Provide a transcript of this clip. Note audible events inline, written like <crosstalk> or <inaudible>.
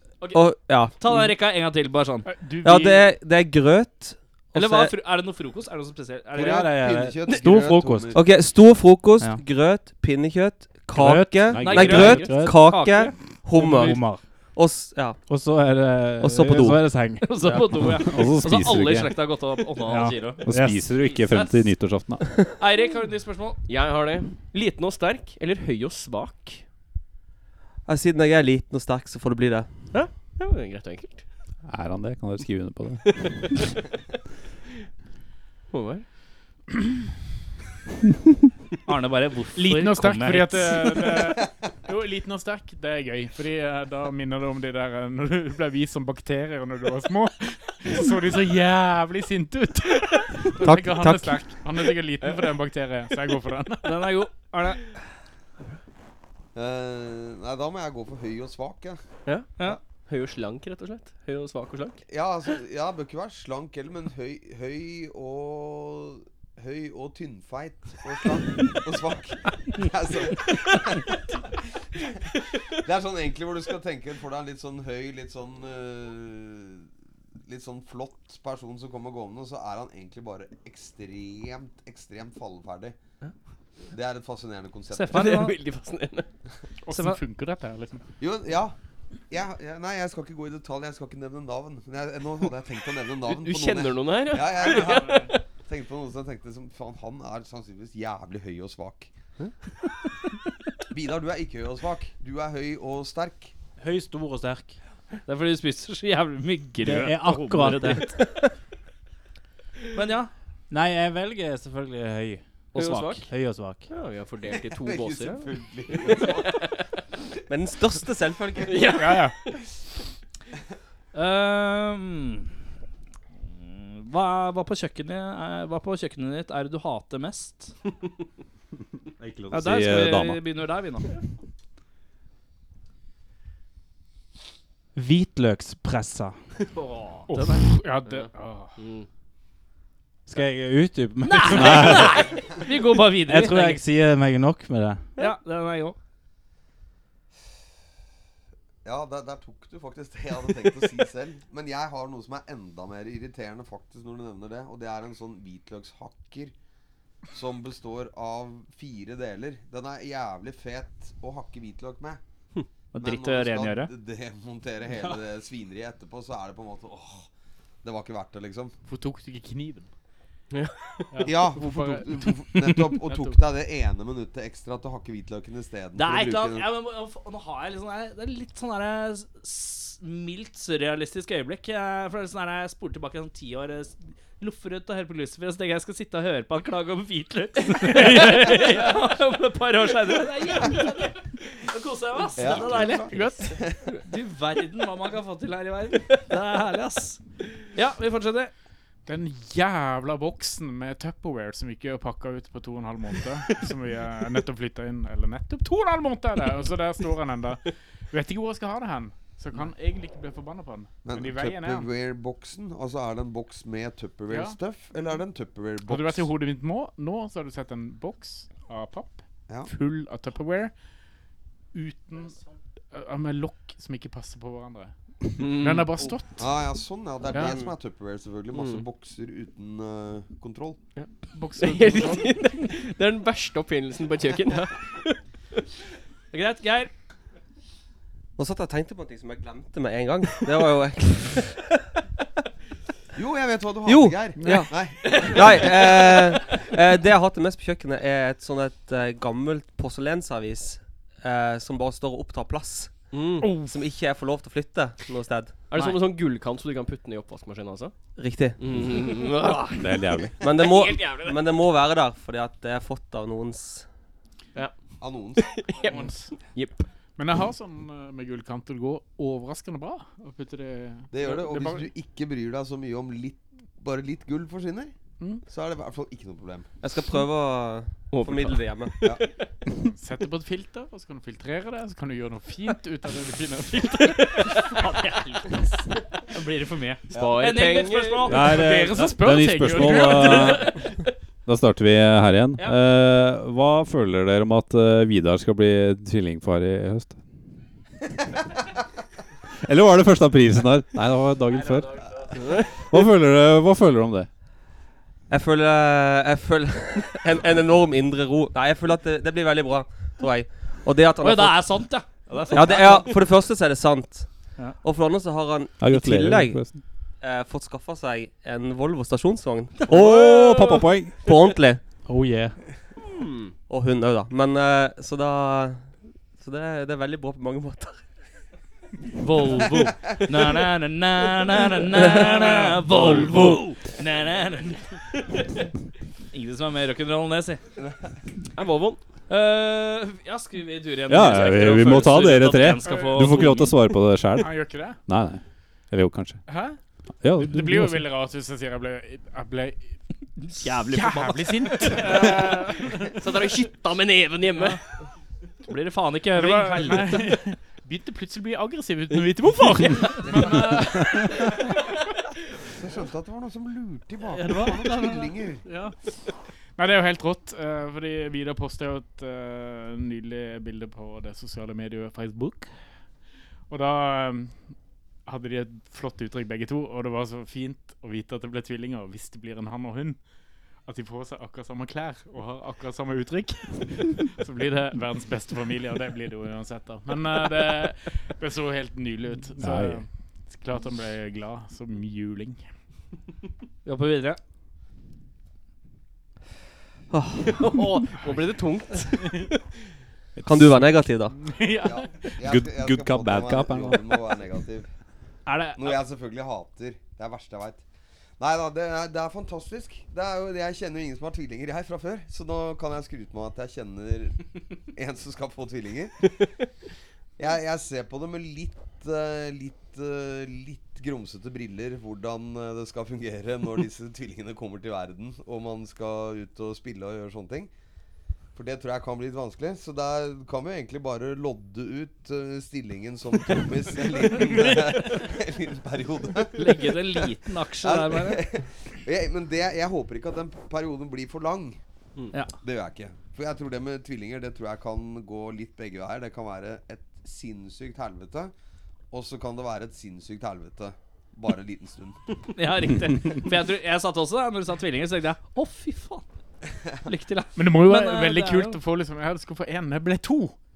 Ok. Og, ja. Ta den rekka en gang til, bare eh, sånn. Ja, det er, det er grøt. og Eller så hva, er- fro- er det noe frokost? Er det noe spesielt? Er det Ja, det er- Pinnekjøtt, Stor grøt, frokost. Ok, stor frokost, grøt, pinnekjøtt, kake Grøt. Nei, grøt, kake, hummer. Hummer. Og s- ja. Og så er det Og så på do. eh, Så er det seng. <laughs> Og så på do, ja. <laughs> Og så Og så spiser du alle i ikke. slekta har gått opp 8,5 kilo. Og spiser du ikke frem til nyttårsaften, da. Eirik, har du et nytt spørsmål? Jeg har det. Liten og sterk, eller høy og svak? Ja, Siden jeg er liten og sterk, så får det bli det. Ja, det var greit og enkelt. Er han det? Kan dere skrive under på det? Håvard? Arne bare Hvorfor Liten og sterk kom jeg fordi at hit? <laughs> eh, det, Jo, liten og sterk, det er gøy. Fordi eh, da minner det om de der eh, Når du ble vist som bakterier når du var små, så så de så jævlig sinte ut. <laughs> Da Takk, tenker jeg, han takk. er sterk. Han er sikkert liten for det er en bakterie, så jeg går for den. Den er god. Arne. Eh, nei, da må jeg gå for høy og svak, jeg. Ja. ja. Høy og slank, rett og slett. Høy og svak og slank. Ja, altså, ja, bør ikke være slank heller, men høy, høy og Høy og tynnfeit og slank og svak. Det er, sånn. det er sånn egentlig hvor du skal tenke for deg en litt sånn høy, litt sånn øh, Litt sånn flott person som kommer gående, og så er han egentlig bare ekstremt, ekstremt falleferdig. Det er et fascinerende konsept. Se for deg nå- Se Åssen for- funker dette her, liksom? Jo, ja. Jeg, jeg, nei, jeg skal ikke gå i detalj. Jeg skal ikke nevne navn. Men jeg, nå hadde jeg tenkt å nevne navn. Du- du på noen jeg- kjenner noen her, Ja, ja? jeg, jeg, har tenkt på noen som jeg tenkte som Faen, han er sånn. sannsynligvis jævlig høy og svak. Vidar, du er ikke høy og svak. Du er høy og sterk. Høy, stor og sterk. Det er fordi du spiser så jævlig mye grøt. Det er og hummer akkurat og det. Men ja. Nei, jeg velger selvfølgelig høy. Høy og svak. Høy og svak. Ja, vi har fordelt i to Veldig båser. ja. selvfølgelig. Men den største selvfølge. Ja, ja. Ehm, hva, hva, på kjøkkenet, er- hva på kjøkkenet ditt er det du hater <laughs> mest? ikke lov til å ja, der si, skal eh, vi dama. begynner der, vi nå. Hvitløkspressa. Åh, Uff, den er- ja, det, åh. Skal jeg utdype meg? Nei! Nei! Vi går bare videre. Jeg tror jeg sier meg nok med det. Ja, den er god. Ja, der, der tok du faktisk det jeg hadde tenkt å <laughs> si selv. Men jeg har noe som er enda mer irriterende faktisk når du nevner det. Og det er en sånn hvitløkshakker som består av fire deler. Den er jævlig fet å hakke hvitløk med. Og Men Hm, dritt å når du skal rengjøre. d- Demontere hele det svineriet etterpå, så er det på en måte åh, det var ikke verdt det, liksom. Hvorfor tok du ikke kniven? Ja. Ja, hvorfor tok du hvorfor- Nettopp. Og tok deg det ene minuttet ekstra til å hakke hvitløken isteden. Det for er å et eller bruke annet ja, men, må- f- Nå har jeg liksom Det er litt sånn der s- s- mildt surrealistisk øyeblikk. Jeg, for det er sånn der, jeg spoler tilbake sånn ti år, eh, s- loffer ut og hører på Lucifer, og så tenker jeg jeg skal sitte og høre på han klage om <laughs> hvitløk. <laughs> Om et par år senere. Det er jævlig gøy. Nå koser jeg meg, ass. Ja. Det er deilig. Godt. Du verden hva man kan få til her i verden. Det er herlig, ass. Ja, vi fortsetter. Den jævla boksen med Tupperware som vi ikke pakka ut på to og en halv måned. Som vi eh, nettopp flytta inn. Eller nettopp to og en halv måned er det! Og så der står han enda. Vet ikke hvor jeg skal ha det hen. Så jeg kan egentlig ikke bli forbanna på den. Men Men i veien er han. Tupperware-boksen? Altså Er det en boks med Ja. Tupperware-stuff? Eller er det en Tupperware-boks? Har du vært i hodet mitt nå? Nå så har du sett en boks av papp full av Tupperware uten eh, Med lokk som ikke passer på hverandre. Den har bare stått. Ja, ja, sånn, ja. Det er Ja. det som er Tupperware, selvfølgelig. Masse Mm. bokser uten eh, kontroll. Bokser uten Helt kontroll. riktig. <laughs> Det er den verste oppfinnelsen på et kjøkken. <laughs> Ja. Det er greit, Geir. Nå satt jeg og tenkte på noe som jeg glemte med en gang. Det var jo egentlig Jo, jeg vet hva du har Jo! med her. <laughs> Ja. Nei. Nei eh, eh, det jeg har hatt mest på kjøkkenet, er et sånn et eh, gammelt porselensavis eh, som bare står og opptar plass. Mm. Som ikke jeg får lov til å flytte noe sted. Er det sånn med sånn gullkant så du kan putte den i oppvaskmaskinen? altså? Riktig. Mm. Det er helt jævlig. Men det, må, men det må være der, fordi at det er fått av noens Ja. Av noens. Noens. Jepp. Men jeg har sånn eh, med gullkant til å gå overraskende bra. Å putte det Det gjør det. Og bare- hvis du ikke bryr deg så mye om litt, bare litt gull forsvinner, Mm. så er det i hvert fall ikke noe problem. Jeg skal prøve å Overta. formidle det hjemme. Ja. Sett det på et filter, og så kan du filtrere det. Så kan du gjøre noe fint ut av det du finner <laughs> filter. Da blir det for mye. Spar Men jeg- nytt penger. spørsmål. Det er, eh, Dere som det spør, er nytt tenker jo spørsmål. ikke. Da, <laughs> da starter vi her igjen. Eh, hva føler dere om at eh, Vidar skal bli tvillingfar i høst? Eller var det første april snar? Nei, det var dagen før. Hva føler dere hva føler dere om det? Jeg føler, eh, jeg føler en, en enorm indre ro. Nei, jeg føler at det, det blir veldig bra, tror jeg. Og det at han Oi, har det fått- er sant, ja. Ja, det er sant. Ja, det er, for det første så er det sant. Ja. Og for det andre så har han Ja, i gratulerer, tillegg forresten. eh, fått skaffa seg en Volvo stasjonsvogn. Åh, pappapoeng. På ordentlig. Oh yeah. Og hun òg, da. Men eh, så da Så det, er- det er veldig bra på mange måter. Volvo. Na, na, na, na, na, na, na, na, Volvo. Na, na, na, na. Ingen som er mer rock'n'roll enn det, si. Eh, Er Volvoen? ja, skal vi dure igjen? Ja, ja, vi, vi må ta dere tre. At en skal få Du får ikke lov til å svare på det sjæl. Han gjør ikke det? Nei, nei. Eller jo, kanskje. Hæ? Ja, det, du- blir du jo også. veldig rart hvis jeg sier jeg ble, jeg ble Jævlig forbanna. jævlig <laughs> sint. Så dere har skytta med neven hjemme. Så blir det faen ikke Det øving. var- Helvete. nei. Begynte plutselig å bli aggressiv uten å vite hvorfor. Ja. Men, eh, Så jeg skjønte at det var noen som lurte i Ja, bakgrunnen. det var- Det var noen tvillinger. Ja. Nei, det er jo helt rått. eh, fordi Vidar posta jo et eh, nydelig bilde på det sosiale mediet Facebook. Og da eh, hadde de et flott uttrykk, begge to. Og det var så fint å vite at det ble tvillinger hvis det blir en han og hun. At de får seg akkurat samme klær og har akkurat samme uttrykk. <laughs> Så blir det verdens beste familie, og det blir det jo uansett. da Men eh, det, det så helt nydelig ut. Så Nei. eh, klart han ble glad som juling. Vi hopper videre. Nå ble det tungt. Kan du være negativ, da? Ja. Jeg Good- skal- jeg good skal cop, få bad ta meg- cop, er det noe? Jobben må være negativ. Noe jeg selvfølgelig hater. Det er det verste jeg veit. Nei da, det er, det er fantastisk. Det er jo, jeg kjenner jo ingen som har tvillinger her fra før, så nå kan jeg skryte meg av at jeg kjenner <laughs> en som skal få tvillinger. Jeg, jeg ser på det med litt eh, litt, eh, litt grumsete briller hvordan eh, det skal fungere når disse tvillingene kommer til verden, og man skal ut og spille og gjøre sånne ting. For det tror jeg kan bli litt vanskelig. Så der kan vi jo egentlig bare lodde ut eh, stillingen som trommis en liten, eh, en liten periode. Legge ut en liten aksje Ja, der, bare. jeg, men det, jeg håper ikke at den perioden blir for lang. Ja. Det gjør jeg ikke. For jeg tror det med tvillinger Det tror jeg kan gå litt begge veier. Det kan være et sinnssykt helvete, og så kan det være et sinnssykt helvete bare en liten stund. Ja, riktig. For jeg, tror, jeg satt også der når du sa tvillinger, så tenkte jeg å, fy faen. Lykke til, da. Men det må jo Men, være eh, veldig det er kult jo- å få liksom Jeg skulle få én, jeg ble to.